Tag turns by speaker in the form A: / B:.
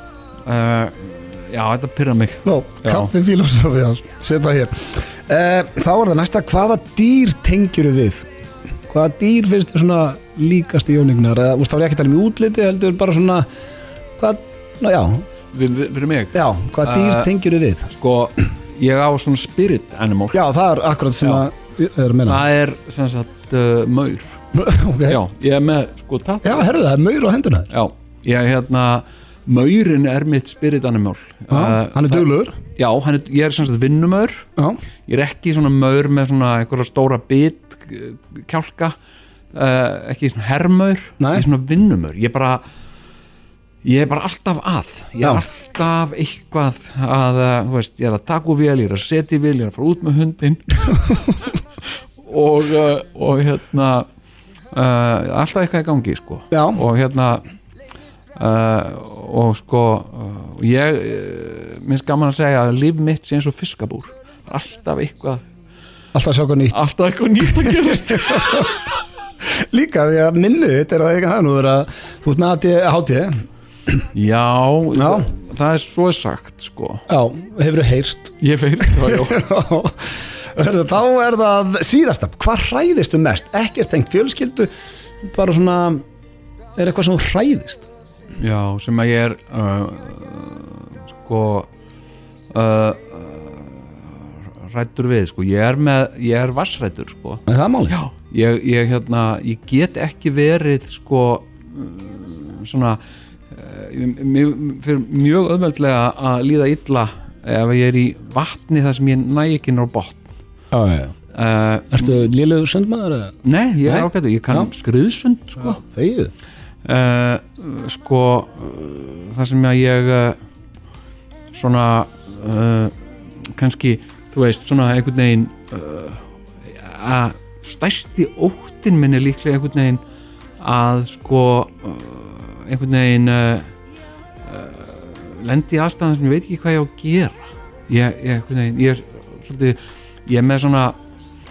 A: já, þetta pyrra mig
B: Ná,
A: Já.
B: kaffi filosofi hans Seta hér Eh, Þá er það næsta Hvaða dýr tengjur við? Hvaða dýr finnst þér svona líkast í jónignar? Eða, úst, þá er ég ekki að tala um í útliti heldur bara svona Hvað, ná já,
A: við, við, fyrir mig,
B: já Hvaða dýr
A: Eh,
B: tengjur við?
A: sko ég á svona spirit animal
B: Já, það er akkurat sem
A: Já.
B: að ég er að meina
A: það er sem sagt uh, maur
B: okay.
A: já, ég er með sko tatt
B: Já, herðu það, er maur á hendina þér
A: já, ég hérna maurin er mitt spirit animal
B: Já,
A: Eh,
B: Hann er
A: það-
B: duglegur
A: já, hann er, ég er sem sagt vinnumaur
B: Já,
A: ég er ekki svona maur með svona einhverja stóra bit eh, kjálka uh, ekki svona hermaur
B: Nei.
A: ég er svona vinnumaur ég er bara ég er bara alltaf að ég
B: Já.
A: er alltaf eitthvað að eh, þú veist, ég er að taka úr vél, ég er að setja í vél ég er að fara út með hundin og, uh, og hérna uh, alltaf eitthvað í gangi sko
B: Já.
A: og hérna uh, og sko uh, ég uh, minnst gaman að segja að líf mitt sé eins og fiskabúr alltaf eitthvað
B: alltaf að sjá hvað nýtt
A: alltaf eitthvað nýtt að gerast
B: Líka því að minnið þitt er að ekki það nú vera Þú ert með HT Já,
A: já,
B: Já.
A: Það, það er svo sagt sko
B: hefur þú heyrst
A: ég fyrir það já
B: Herðu, Þá er það síðasta Hvað hræðist þú mest? Ekki stengt fjölskyldu Bara svona Er eitthvað sem þú hræðist?
A: já, sem að ég er uh, sko uh, rættur við sko ég er, með, ég er vassrættur sko
B: Er það máli?
A: Já, ég, ég, hérna, ég get ekki verið sko mm, svona eh, mér fyrir mjög öðmöldlega að líða illa ef ég er í vatni þar sem ég næ ekki náður botn
B: já, já
A: uh,
B: Ertu lélugur söndmaður? eða?
A: Nei, ég
B: Nei.
A: er ágættu, ég kann
B: Já.
A: skriðsund sko,
B: Þegið
A: uh, sko eh, þar sem að ég uh, svona uh, kannski, þú veist, svona einhvern veginn eh, að stærsti óttin minn er líklega einhvern veginn að sko uh, einhvern veginn uh, uh, lendi í aðstæðan sem ég veit ekki hvað ég á að gera ég, ég, einhvern veginn, ég er svolítið, ég er með svona